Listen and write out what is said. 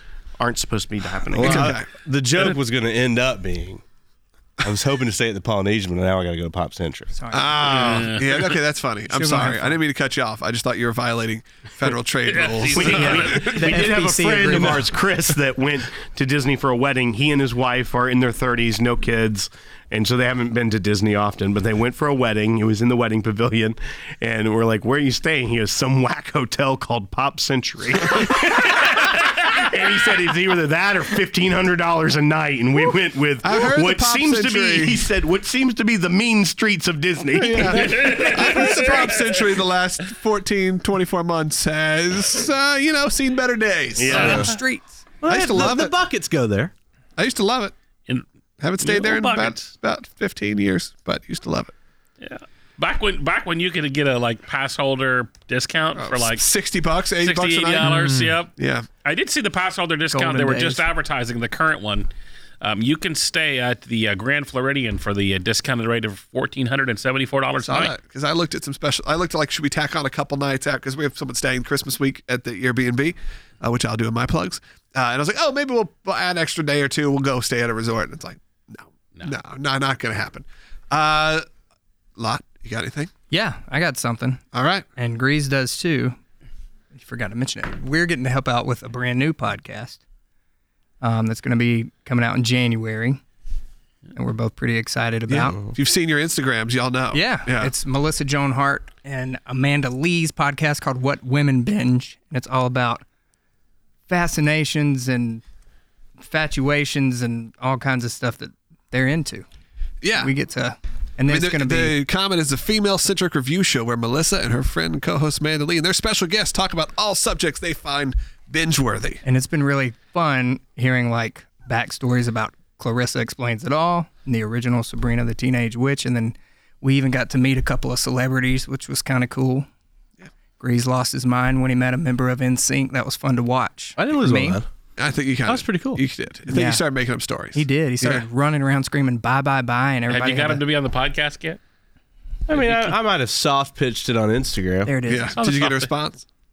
aren't supposed to be happening. okay. The joke was gonna end up being. I was hoping to stay at the Polynesian, but now I gotta go to Pop Century. Oh. Ah, yeah. Okay, that's funny. I'm sorry. I didn't mean to cut you off. I just thought you were violating federal trade rules. We did, we did have a FBC friend of agreement. ours, Chris, that went to Disney for a wedding. He and his wife are in their 30s, no kids. And so they haven't been to Disney often, but they went for a wedding. It was in the wedding pavilion. And we're like, Where are you staying? He goes, Some whack hotel called Pop Century. and he said it's either that or $1,500 a night. And we went with I heard the what Pop seems to Century. be, he said, what seems to be the mean streets of Disney. That's the prop century the last 14, 24 months has, uh, you know, seen better days. Yeah. streets. I used to love the it. buckets go there. I used to love it. And Haven't stayed there in Little about, buckets. about 15 years, but used to love it. back when back when you could get a like pass holder discount for like 60 bucks, 80 bucks sixty a eighty night. dollars. Yep. Yeah. I did see the pass holder discount. Golden they were days. just advertising the current one. Um, you can stay at the uh, Grand Floridian for the uh, discounted rate of fourteen hundred and seventy-four dollars a Saw night. that because I looked at some special. I looked at like should we tack on a couple nights out because we have someone staying Christmas week at the Airbnb, uh, which I'll do in my plugs. Uh, and I was like, oh, maybe we'll, we'll add an extra day or two. We'll go stay at a resort. And it's like, no, no, no, not gonna happen. Uh, Lot, you got anything? Yeah, I got something. All right, And Grease does too. You forgot to mention it. We're getting to help out with a brand new podcast um, that's going to be coming out in January. And we're both pretty excited about. if you've seen your Instagrams, y'all know. Yeah, yeah. It's Melissa Joan Hart and Amanda Lee's podcast called What Women Binge. And it's all about fascinations and infatuations and all kinds of stuff that they're into. yeah. We get to, and then I mean, it's going to the, be. the comment is a female-centric review show where Melissa and her friend and co-host Amanda Lee and their special guests talk about all subjects they find binge-worthy. and it's been really fun hearing like backstories about Clarissa Explains It All, and the original Sabrina the Teenage Witch, and then we even got to meet a couple of celebrities, which was kind of cool. Yeah. Grease lost his mind when he met a member of NSYNC. That was fun to watch. I didn't lose Me? all that. I think you kind was pretty cool. You did. I think Yeah. you started making up stories. He did. He started running around screaming "bye bye bye," and Have everybody. you got had him to be on the podcast yet? I mean, I, I might have soft pitched it on Instagram. There it is. Yeah. Did you get a response?